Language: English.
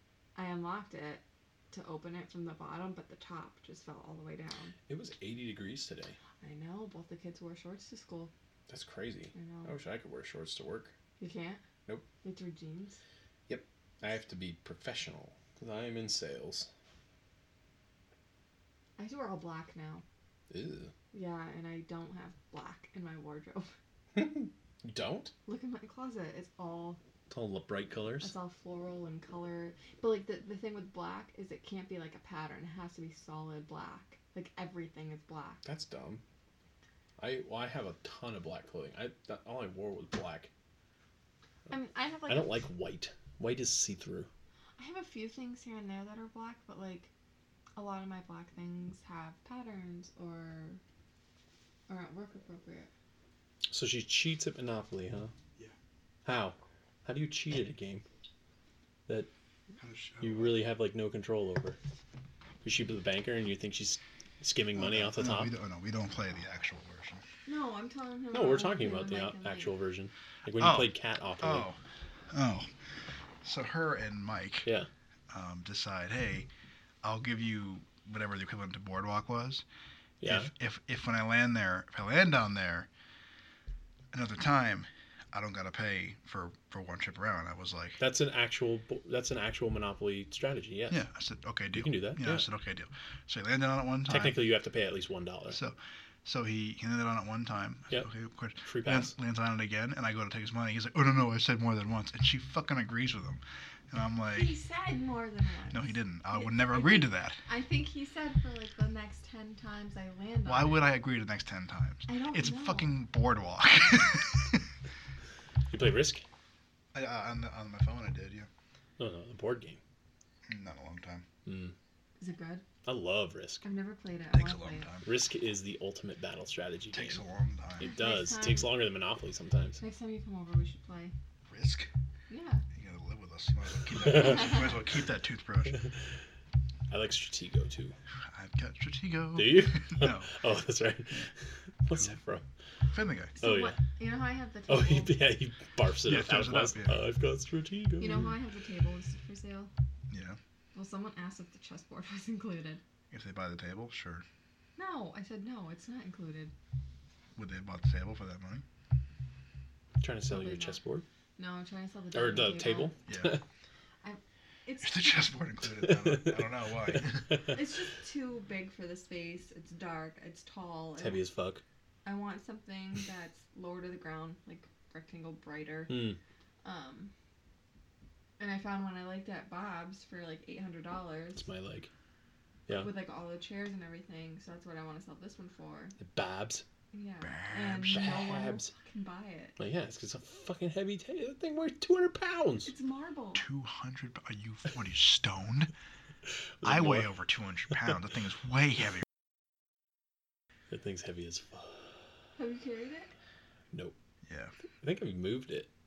I unlocked it to open it from the bottom, but the top just fell all the way down. It was 80 degrees today. I know. Both the kids wore shorts to school. That's crazy. I know. I wish I could wear shorts to work. You can't. Oh. Nope. You threw jeans. I have to be professional because I am in sales. I have to wear all black now. Ew. Yeah, and I don't have black in my wardrobe. You don't? Look at my closet. It's all It's all the bright colors. It's all floral and color. But like the, the thing with black is it can't be like a pattern. It has to be solid black. Like everything is black. That's dumb. I well, I have a ton of black clothing. I that, all I wore was black. I mean, I have like I don't a- like white. White is see through. I have a few things here and there that are black, but like a lot of my black things have patterns or aren't work appropriate. So she cheats at Monopoly, huh? Yeah. How? How do you cheat at a game How does she, you really have like no control over? Is she the banker and you think she's skimming money off the Oh, no, top? We don't, no, we don't play the actual version. No, I'm telling him. No, we're talking about the a- actual version. Like when you Oh. played Cat Opoly. Oh. Oh. So her and Mike Yeah. um, decide, hey, I'll give you whatever the equivalent to Boardwalk was. Yeah. If, if, if when I land there, if I land down there another time, I don't got to pay for, for one trip around. I was like, That's an actual bo- that's an actual Monopoly strategy. Yes. yeah. I said, okay, deal. can do that, Yeah, yeah. I said, okay, deal. So he landed on it one time. Technically, you have to pay at least one dollar. So, so he, he landed on it one time. I said, Yep. Okay, of course. Free Lands, pass. lands on it again, and I go to take his money. He's like, oh, no, no, I said more than once. And she fucking agrees with him. And I'm like, He said more than once. no, he didn't. I would Yeah, never I agree think- to that. I think he said for like the next ten times I land. Why on would it. I agree to the next 10 times? I don't It's know. fucking boardwalk. You play Risk? I, I, on, the, on my phone, I did, yeah. No, no, the board game. Not a long time. Mm. Is it good? I love Risk. I've never played it. I Takes a wanna long play it. time. Risk is the ultimate battle strategy Takes a game. long time. It does. Next It takes time- longer than Monopoly sometimes. Next time you come over, we should play. Risk? Yeah. You gotta live with us. You might as well keep that, toothbrush. You might as well keep that toothbrush. I like Stratego too. I've got Stratego. Do you? no. oh, that's right. What's that from? Family Guy. So Oh, what, you know how I have the table? Oh, he, yeah, he barfs it Yeah, up. Out of throws it up, last, yeah. I've got Stratego. You know how I have the table listed for sale? Yeah. Well, someone asked if the chessboard was included. If they buy the table, sure. No, I said no, it's not included. Would they have bought the table for that money? Trying to sell you a Probably not. chessboard No, I'm trying to sell the or dining the table. Yeah. Is the It's chessboard included? I don't, I don't know why. it's just too big for the space. It's dark. It's tall. it's I- heavy as fuck. I want Hmm. something that's lower to the ground, like rectangle, brighter. Hmm. Um, And I found one I liked at Bob's for like eight hundred dollars It's my leg. yeah. with like all the chairs and everything. So that's what I want to sell this one for. The Babs. Yeah, Babs. and no one Babs. can buy it. Like, yeah, it's 'cause it's a fucking heavy ta That thing weighs 200 pounds. It's marble. Two hundred? Are you what? Are you stoned? Was it I more? weigh over two hundred pounds. That thing is way heavier. That thing's heavy as fuck. Have you carried it? Nope. Yeah, I think I've moved it.